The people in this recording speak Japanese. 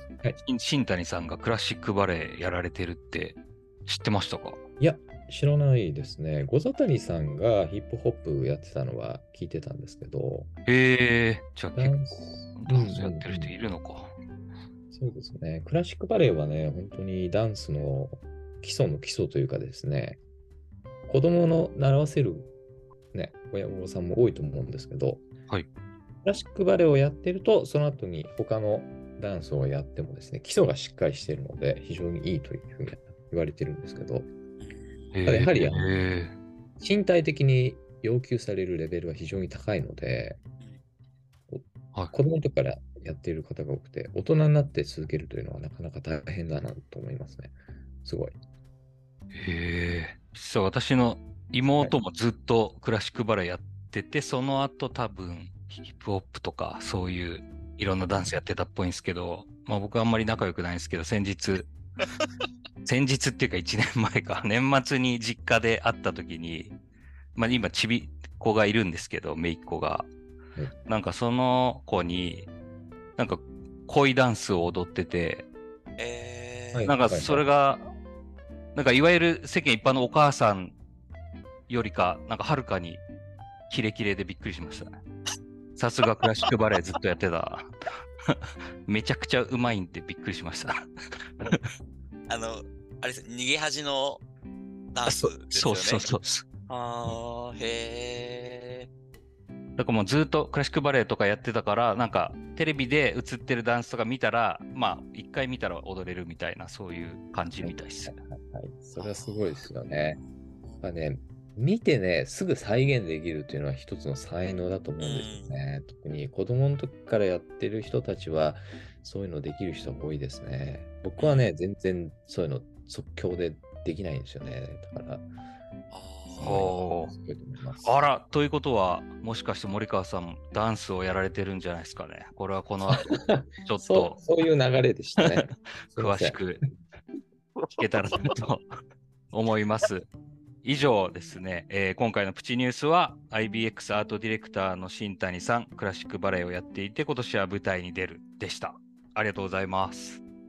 はい。新新谷さんがクラシックバレエやられてるって知ってましたか？いや、知らないですね。ゴザタニさんがヒップホップやってたのは聞いてたんですけど、へえ。じゃあ結構ダンスやってる人いるのか。そうですね。クラシックバレエはね、本当にダンスの基礎の基礎というかですね、子供の習わせる、ね、親御さんも多いと思うんですけど、はい。クラシックバレエをやってると、その後に他のダンスをやってもですね、基礎がしっかりしているので、非常にいいというふうに言われてるんですけど、へやはりあのへ身体的に要求されるレベルは非常に高いので、子供の時からやっている方が多くて、大人になって続けるというのはなかなか大変だなと思いますね。すごい。へえ。実は私の妹もずっとクラシックバレエやってて、その後多分ヒップホップとかそういういろんなダンスやってたっぽいんですけど、まあ僕はあんまり仲良くないんですけど、先日、先日っていうか1年前か、年末に実家で会った時に、まあ今ちびっ子がいるんですけど、姪っ子が。なんかその子に、なんか恋ダンスを踊ってて、えーはいなんかそれが、なんかいわゆる世間一般のお母さんよりか、なんかはるかにキレキレでびっくりしましたね。さすがクラシックバレエずっとやってた。めちゃくちゃうまいんでびっくりしました。あの、あれです、逃げ恥のダンスですよね。そうそうそうそう。ああ、へえ。だからもうずっとクラシックバレエとかやってたから、なんかテレビで映ってるダンスとか見たら、まあ一回見たら踊れるみたいな、そういう感じみたいです。はい、それはすごいですよね。やっぱね、見てね、すぐ再現できるっていうのは一つの才能だと思うんですよね。特に子供の時からやってる人たちは、そういうのできる人が多いですね。僕はね、全然そういうの即興でできないんですよね。だから、あ。あら、ということは、もしかして森川さん、ダンスをやられてるんじゃないですかね。これはこの後、ちょっそとうそういう流れでしたね。詳しく聞けたらなと思います。以上ですね、えー今回のプチニュースは IBX アートディレクターの新谷さん、クラシックバレエをやっていて、今年は舞台に出るでした。ありがとうございます。